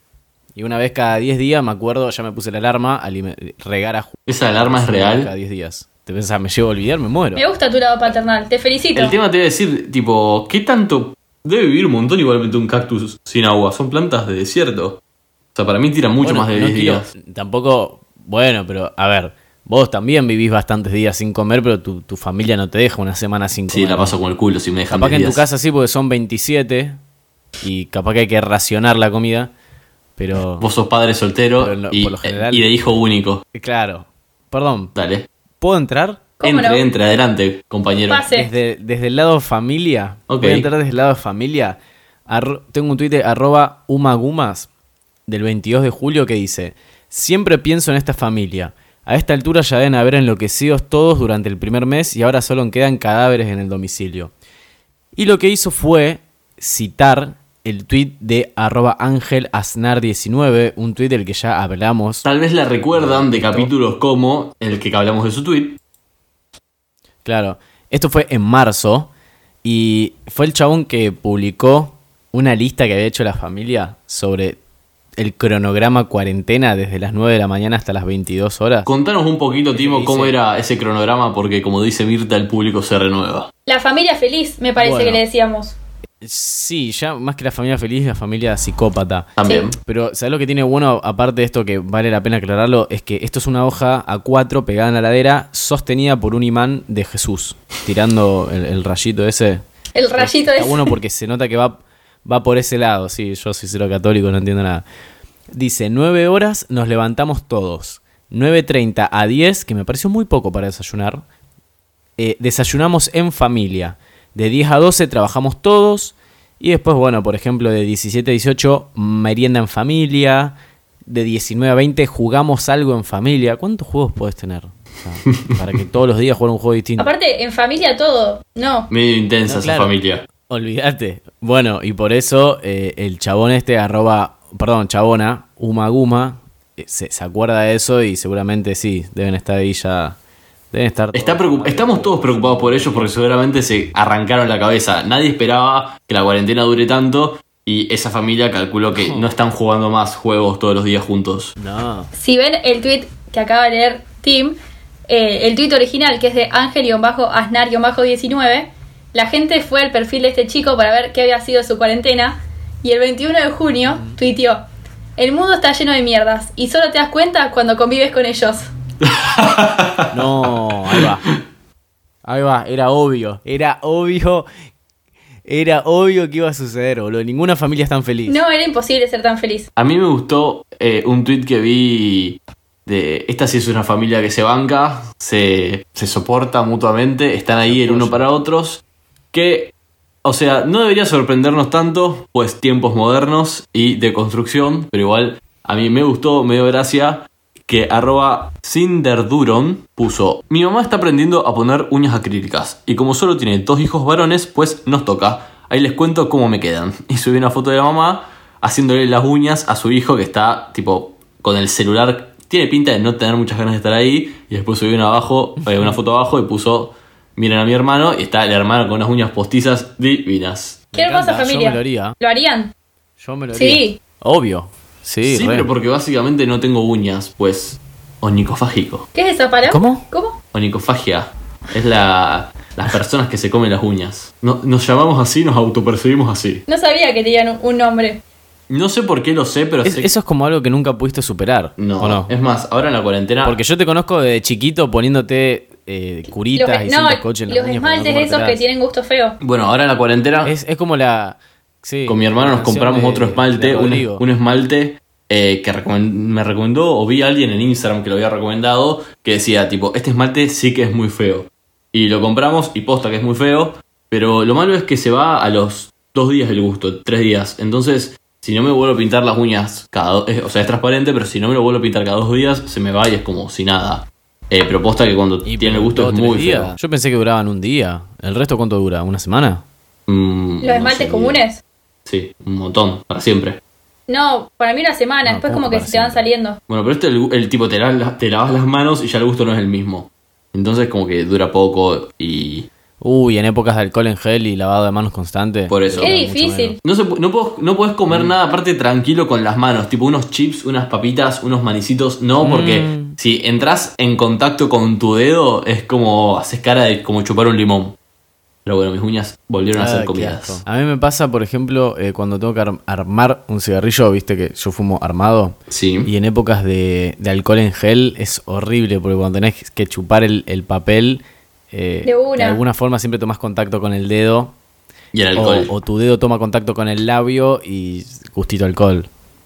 Y una vez cada 10 días, me acuerdo, ya me puse la alarma, alime- regar a Julio. Esa alarma es Cada real. 10 días. ¿Te pensás, "Ah, me llevo a olvidar? Me muero. Me gusta tu lado paternal, te felicito. El tema te iba a decir, tipo, ¿qué tanto debe vivir un montón igualmente un cactus sin agua? Son plantas de desierto. O sea, para mí tiran mucho Bueno, más de no 10 quiero- días. Tampoco, bueno, pero a ver, vos también vivís bastantes días sin comer, pero tu, tu familia no te deja una semana sin Sí, comer. la paso con el culo si me dejan Capaz 10 que en días. tu casa sí, porque son 27 y capaz que hay que racionar la comida, pero... Vos sos padre soltero Pero en lo- y, por lo general- y de hijo único. Claro. Perdón, Dale. ¿puedo entrar? ¿Cómo Entre, no? entre, adelante, compañero. Pase. Sí. Desde, desde el lado familia. Ok. Voy a entrar desde el lado familia. Arro- tengo un tuit de arroba umagumas del 22 de julio que dice, siempre pienso en esta familia. A esta altura ya deben haber enloquecidos todos durante el primer mes y ahora solo quedan cadáveres en el domicilio. Y lo que hizo fue citar el tuit de arroba ángel aznar 19, un tuit del que ya hablamos. Tal vez la recuerdan de capítulos como el que hablamos de su tweet. Claro. Esto fue en marzo y fue el chabón que publicó una lista que había hecho la familia sobre el cronograma cuarentena desde las 9 de la mañana hasta las 22 horas. Contanos un poquito, Timo, dice- cómo era ese cronograma, porque como dice Mirta, el público se renueva. La familia feliz, me parece Bueno. que le decíamos. Sí, ya más que la familia feliz, la familia psicópata. También. Pero, ¿sabes lo que tiene bueno, aparte de esto que vale la pena aclararlo? Es que esto es una hoja a cuatro pegada en la ladera, sostenida por un imán de Jesús, tirando el, el rayito ese. El rayito Está es. bueno porque se nota que va, va por ese lado. Sí, yo soy cero católico, no entiendo nada. Dice, 9 horas nos levantamos todos. 9.30 a 10, que me pareció muy poco para desayunar. Eh, desayunamos en familia. De 10 a 12 trabajamos todos. Y después, bueno, por ejemplo, de 17 a 18, merienda en familia. De 19 a 20 jugamos algo en familia. ¿Cuántos juegos podés tener? O sea, para que todos los días jugar un juego distinto. Aparte, en familia todo. No. Medio intensa No, esa claro. familia. Olvídate. Bueno, y por eso eh, el chabón este, arroba, perdón, chabona, Umaguma, eh, se, se acuerda de eso y seguramente sí, deben estar ahí ya. Deben estar. Está preocup- Estamos todos preocupados por ellos porque seguramente se arrancaron la cabeza. Nadie esperaba que la cuarentena dure tanto y esa familia calculó que no están jugando más juegos todos los días juntos. No. Si ven el tweet que acaba de leer Tim, eh, el tweet original que es de Ángel-Aznar-19, la gente fue al perfil de este chico para ver qué había sido su cuarentena y el 21 de junio tuiteó, el mundo está lleno de mierdas y solo te das cuenta cuando convives con ellos. No, ahí va. Ahí va, era obvio. Era obvio. Era obvio que iba a suceder, boludo. Ninguna familia es tan feliz. No era imposible ser tan feliz. A mí me gustó eh, un tweet que vi de esta sí es una familia que se banca, se, se soporta mutuamente, están ahí el uno para otros, que, o sea, no debería sorprendernos tanto, pues tiempos modernos y de construcción, pero igual a mí me gustó, me dio gracia que arroba Cinderduron puso, mi mamá está aprendiendo a poner uñas acrílicas y como solo tiene dos hijos varones, pues nos toca. Ahí les cuento cómo me quedan. Y subí una foto de la mamá haciéndole las uñas a su hijo que está tipo con el celular. Tiene pinta de no tener muchas ganas de estar ahí. Y después subí una, abajo, eh, una foto abajo y puso, miren a mi hermano y está el hermano con unas uñas postizas divinas. Qué hermosa encanta, yo familia. me lo haría. harían. Yo me lo Sí. haría. Obvio. Sí, Sí, re. pero porque básicamente no tengo uñas, pues onicofágico. ¿Qué es esa palabra? ¿Cómo? ¿Cómo? Onicofagia. Es la, las personas que se comen las uñas. No- nos llamamos así, nos autopercibimos así. No sabía que tenían un- un nombre. No sé por qué lo sé, pero Es- sé... eso es como algo que nunca pudiste superar. No, ¿o no? es más, ahora en la Ah. cuarentena... Porque yo te conozco de chiquito poniéndote eh, curitas Los, e- y no, cintas coche en las los uñas para no esmaltes esos comértelas. que tienen gusto feo. Bueno, ahora en la cuarentena... Es, es como la, Sí, Con mi hermano nos canción compramos de- otro de esmalte, un, Rodrigo. un esmalte eh, que recomen- me recomendó, o vi a alguien en Instagram que lo había recomendado, que decía, tipo, este esmalte sí que es muy feo. Y lo compramos y posta que es muy feo, pero lo malo es que se va a los dos días del gusto, tres días. Entonces, si no me vuelvo a pintar las uñas cada dos, o sea, es transparente, pero si no me lo vuelvo a pintar cada dos días, se me va y es como si nada. Eh, pero posta que cuando Y tiene el gusto dos, es tres muy días. feo. Yo pensé que duraban un día. ¿El resto cuánto dura? ¿Una semana? Mm, ¿Los no esmaltes sé. comunes? Sí, un montón, para siempre. No, para mí una semana, No, después ¿cómo como que para se te van siempre? saliendo. Bueno, pero este el, el tipo te, la- te lavas las manos y ya el gusto no es el mismo. Entonces como que dura poco y Uy, en épocas de alcohol en gel y lavado de manos constante. por es eso. mucho difícil. No, se pu- no, puedo- no puedes Mm. comer nada aparte tranquilo con las manos, tipo unos chips, unas papitas, unos manicitos, no, porque Mm. si entras en contacto con tu dedo es como haces cara de como chupar un limón. Pero bueno, mis uñas volvieron a Ah, ser qué comidas. asco. A mí me pasa, por ejemplo, eh, cuando tengo que ar- armar un cigarrillo, viste que yo fumo armado. Sí. Y en épocas de, de alcohol en gel es horrible, porque cuando tenés que chupar el, el papel, eh, De una. alguna forma siempre tomás contacto con el dedo. Y el alcohol. O, o tu dedo toma contacto con el labio y gustito alcohol.